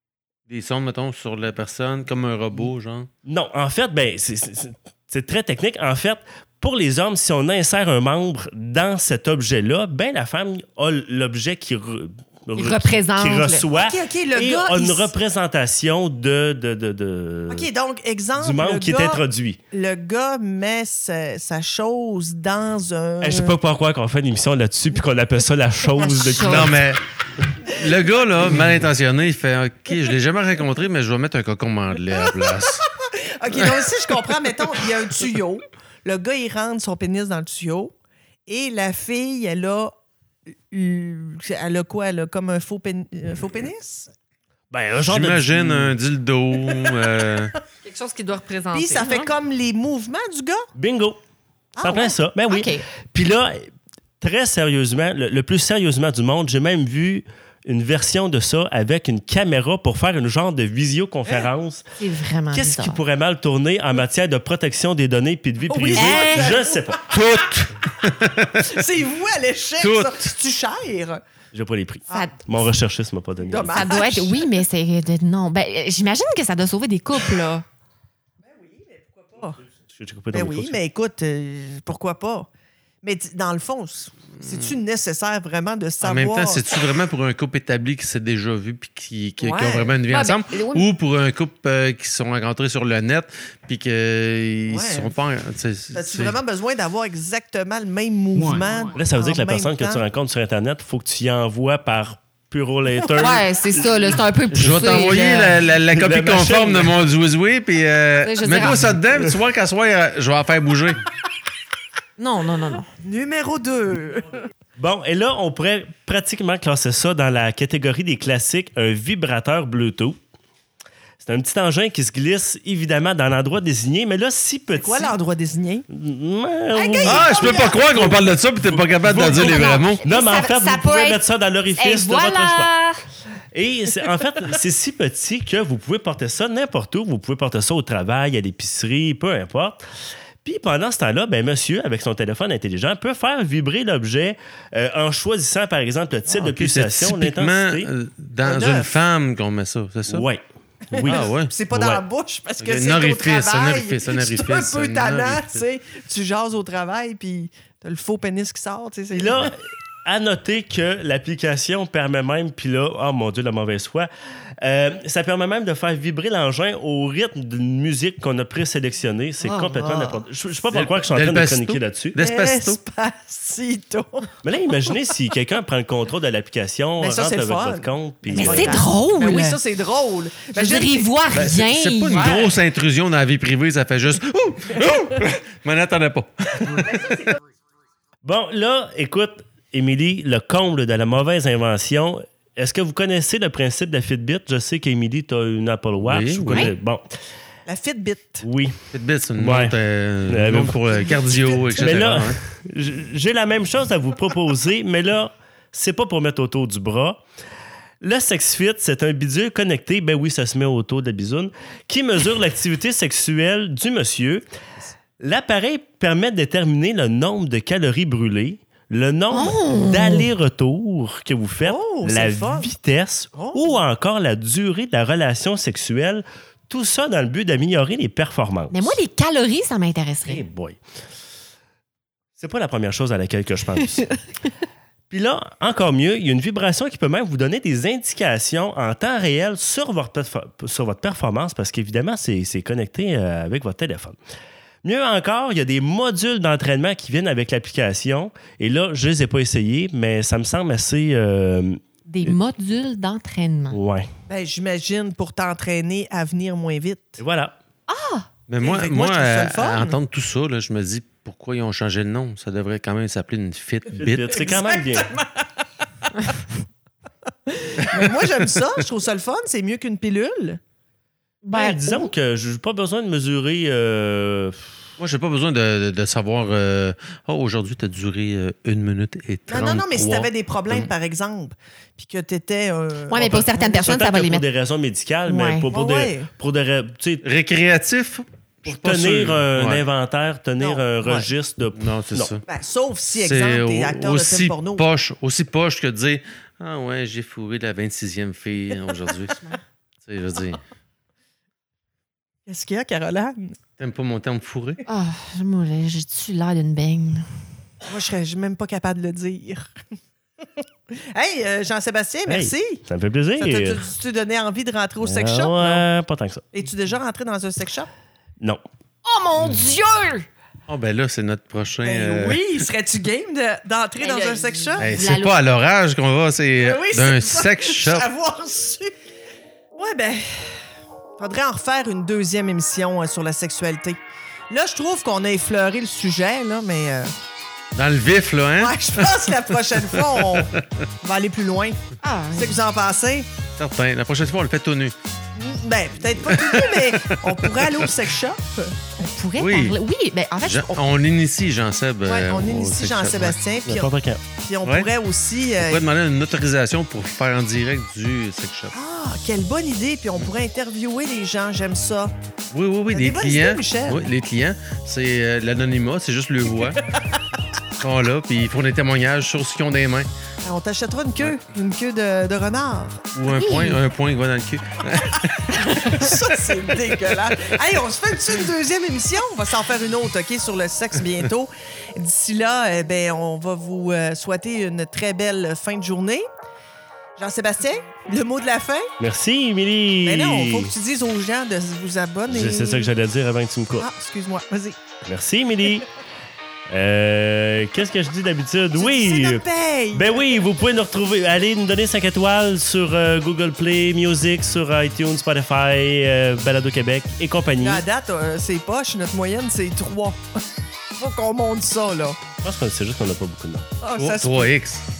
Des sondes, mettons, sur la personne, comme un robot, genre. Non, en fait, ben, c'est- c'est c'est- c'est très technique. En fait, pour les hommes, si on insère un membre dans cet objet-là, ben la femme a l'objet qui, re- re- représente qui le- reçoit OK, OK, le Ah, et gars, a une il s- représentation de, de, de- de- OK, donc, exemple, du membre le, qui est gars, introduit. le gars met sa, sa chose dans un... Hey, Eh, je sais pas pourquoi qu'on fait une émission là-dessus puis qu'on appelle ça la chose de chose. Non, mais le gars, là, mal intentionné, il fait OK, je l'ai jamais rencontré, mais je vais mettre un cocon mandelé à la place. OK, donc si je comprends, mettons, il y a un tuyau. Le gars, il rentre son pénis dans le tuyau. Et la fille, elle a... euh, Elle a quoi? Elle a comme un faux, pén- un faux pénis? Ben, un genre de- J'imagine un dildo. euh, Quelque chose qui doit représenter. Puis ça fait comme les mouvements du gars. Bingo. Ah, C'est en plein ouais. ça. Ben oui. OK. Puis là, très sérieusement, le, le plus sérieusement du monde, j'ai même vu une version de ça avec une caméra pour faire une genre de visioconférence. Hein? C'est Ah, vraiment Qu'est-ce qui bizarre. pourrait mal tourner en matière de protection des données puis de vie Oui, privée? Hey! Je sais pas. Tout! C'est vous à l'échec, Tout. ça. C'est-tu cher? J'ai pas les prix. Ça, Mon recherchiste m'a pas donné. les prix. Dommage. ça doit être. Oui, mais c'est. de- Non. Ben, euh, j'imagine que ça doit sauver des couples, là. J'ai- j'ai coupé ton Ben micro, oui, ça. mais écoute, euh, pourquoi pas? Mais d- dans le fond, c- c'est-tu nécessaire vraiment de savoir? En même temps, c'est-tu vraiment pour un couple établi qui s'est déjà vu puis qui, qui- qui Ouais. ont vraiment une vie Ah, ben, ensemble? oui, mais- Ou pour un couple euh, qui se sont rencontrés sur le net puis qu'ils Ouais. sont pas. en- tu sais, As-tu c'est- vraiment besoin d'avoir exactement le même mouvement? Là, ça veut dire en que la même personne que temps? tu rencontres sur Internet, faut que tu y envoies par Puro Later. Ouais, c'est ça, là. C'est un peu poussé. Je vais t'envoyer là. la, la- la copie La machine. conforme de mon Zouizoui, puis Tu euh, sais, je mets-toi dirais- ça dedans, puis tu vois qu'à soir, euh, je vais la faire bouger. Non, non, non, non. Numéro 2. Bon, et là, on pourrait pratiquement classer ça dans la catégorie des classiques, un vibrateur Bluetooth. C'est un petit engin qui se glisse évidemment dans l'endroit désigné, mais là, si petit. Quoi l'endroit désigné? Mm, Ah, je peux pas croire qu'on parle de ça, puis t'es pas capable de dire les vrais mots. Non, mais en Ça- fait, ça vous peut pouvez être- mettre ça dans Et l'orifice de votre choix. voilà! Et c'est- en fait, c'est si petit que vous pouvez porter ça n'importe où. Vous pouvez porter ça au travail, à l'épicerie, peu importe. Puis pendant ce temps-là, ben monsieur, avec son téléphone intelligent, peut faire vibrer l'objet euh, en choisissant, par exemple, le type de Puis Ah, c'est pulsation, typiquement l'intensité. euh, Un dans œuf. une femme qu'on met ça, c'est ça? Ouais. Oui. Ah ouais. C'est pas dans Ouais. la bouche parce que Un c'est au orifice, un travail. orifice, un C'est un orifice, peu un tannant, orifice. tu sais. Tu jases au travail, puis t'as le faux pénis qui sort, tu sais. c'est- Puis là, à noter que l'application permet même, puis là, oh mon Dieu, la mauvaise foi, euh, ça permet même de faire vibrer l'engin au rythme d'une musique qu'on a présélectionnée. Ah, C'est Oh, complètement wow. n'importe Je je sais pas pourquoi que je suis en train de Despacito. chroniquer là-dessus. Despacito. Despacito. Mais là, imaginez si quelqu'un prend le contrôle de l'application, Ben, ça, rentre c'est avec le fun. votre compte. puis- Mais Ouais. c'est drôle! Ben oui, ça, c'est drôle. Je veux Imagine- dire, il voit rien. Ben, c'est- C'est pas une Ouais. grosse intrusion dans la vie privée, ça fait juste. Ouh! Ouh! M'en attendais pas. Bon, là, écoute, Émilie, le comble de la mauvaise invention. Est-ce que vous connaissez le principe de la Fitbit? Je sais qu'Émilie, tu as une Apple Watch. Oui, Vous oui. connaissez- Bon, La Fitbit. oui. Fitbit, c'est une Ouais. montre, euh, une Euh, montre pour le cardio, etc. Mais là, hein. j- j'ai la même chose à vous proposer, mais là, c'est pas pour mettre autour du bras. Le SexFit, c'est un bidule connecté, ben oui, ça se met autour de la bisoune, qui mesure l'activité sexuelle du monsieur. L'appareil permet de déterminer le nombre de calories brûlées, le nombre d'allers-retours que vous faites, Oh, c'est la le fun. vitesse Oh. ou encore la durée de la relation sexuelle. Tout ça dans le but d'améliorer les performances. Mais moi, les calories, ça Hey m'intéresserait. boy. C'est pas la première chose à laquelle que je pense. Puis là, encore mieux, il y a une vibration qui peut même vous donner des indications en temps réel sur votre, perfo- sur votre performance parce qu'évidemment, c'est c'est connecté euh, avec votre téléphone. Mieux encore, il y a des modules d'entraînement qui viennent avec l'application. Et là, je les ai pas essayés, mais ça me semble assez... euh, Des modules d'entraînement. ouais. Ben, j'imagine pour t'entraîner à venir moins vite. Et voilà. Mais moi, Fait que moi, moi, je trouve ça le à- fun. à entendre tout ça, là, je me dis pourquoi ils ont changé le nom. Ça devrait quand même s'appeler une Fitbit. C'est quand même bien. Mais moi, j'aime ça. Je trouve ça le fun. C'est mieux qu'une pilule. Ben, disons que je n'ai pas besoin de mesurer... euh, Moi, j'ai pas besoin de, de- de savoir. euh, oh, aujourd'hui, t'as duré euh, une minute et Non, 33. non, non, mais si t'avais des problèmes, par exemple, puis que t'étais... euh, Ouais, mais pour certaines personnes, Peut-être ça va que les pour mettre. des raisons médicales, Ouais. mais pas pour Ouais, des, ouais. pour des ra- tu sais, Récréatif? Je suis pour pas tenir sûr. un Ouais. inventaire, tenir Non. un Ouais. registre de. euh, Non, c'est ça. ben, sauf si, C'est exemple, t'es au- acteur de film aussi porno. poche, aussi poche que de dire Ah ouais, j'ai fourré la 26e fille aujourd'hui. tu sais, je veux dire, Qu'est-ce qu'il y a, Caroline? t'aimes pas mon terme fourré? Ah, je me- j'ai-tu l'air d'une beigne? Moi, je serais je suis même pas capable de le dire. hey, euh, Jean-Sébastien, merci. Ça me fait plaisir. Ça t'a tu donné envie de rentrer au sex Ah shop? non? Ouais, pas tant que ça. Es-tu déjà rentré dans un sex shop? Non. Oh mon Dieu! Oh, ben là, c'est notre prochain. Ben euh, oui, serais-tu game de- d'entrer Ben dans là, un sex shop? hey, La c'est loi- pas à l'orage qu'on va, c'est euh, Ben Oui, c'est d'un ça. sex shop. Avoir su. Ouais, ben. Faudrait en refaire une deuxième émission euh, sur la sexualité. Là, je trouve qu'on a effleuré le sujet, là, mais. euh, Dans le vif, là, hein? ouais, je pense que la prochaine fois, on on va aller plus loin. Ah, C'est ce que vous en pensez? Certain. La prochaine fois, on le fait tout nu. Mm, Ben, peut-être pas tout nu, mais on pourrait aller au sex shop. Ben, on pourrait Oui. parler. Oui, ben, en fait, Jean- on initie Jean-Seb. Ouais, euh, on au initie sex shop, Jean-Sébastien, puis on, N'importe quand. puis on Ouais. pourrait aussi. ouais. On euh, pourrait demander une autorisation pour faire en direct du sex shop. ah, quelle bonne idée! Puis on pourrait interviewer les gens, j'aime ça. Oui, oui, oui, T'as des les bonnes clients. idées, Michel. oui, les clients, c'est euh, l'anonymat, c'est juste le voix. Ils sont là, puis ils font des témoignages sur ce qu'ils ont des mains. On t'achètera une queue, une queue de, de renard. Ou un point, un point qui va dans le cul. Ah, Ça, c'est dégueulasse. Hey, on se fait dessus une deuxième émission. On va s'en faire une autre, OK, sur le sexe bientôt. D'ici là, eh ben, on va vous euh, souhaiter une très belle fin de journée. Jean-Sébastien, le mot de la fin? Merci, Émilie. Mais non, faut que tu dises aux gens de vous abonner. C'est c'est ça que j'allais dire avant que tu me coupes. Ah, excuse-moi. Vas-y. Merci, Émilie. Euh, Qu'est-ce que je dis d'habitude? C'est Oui! notre paye. Ben oui, vous pouvez nous retrouver. Allez nous donner 5 étoiles sur euh, Google Play, Music, sur euh, iTunes, Spotify, euh, Balado Québec et compagnie. Là, à date, euh, c'est poche. Notre moyenne, c'est 3. Faut qu'on monte ça, là. Je pense que c'est juste qu'on n'a pas beaucoup de monde. Ah, Oh, ça se- 3X.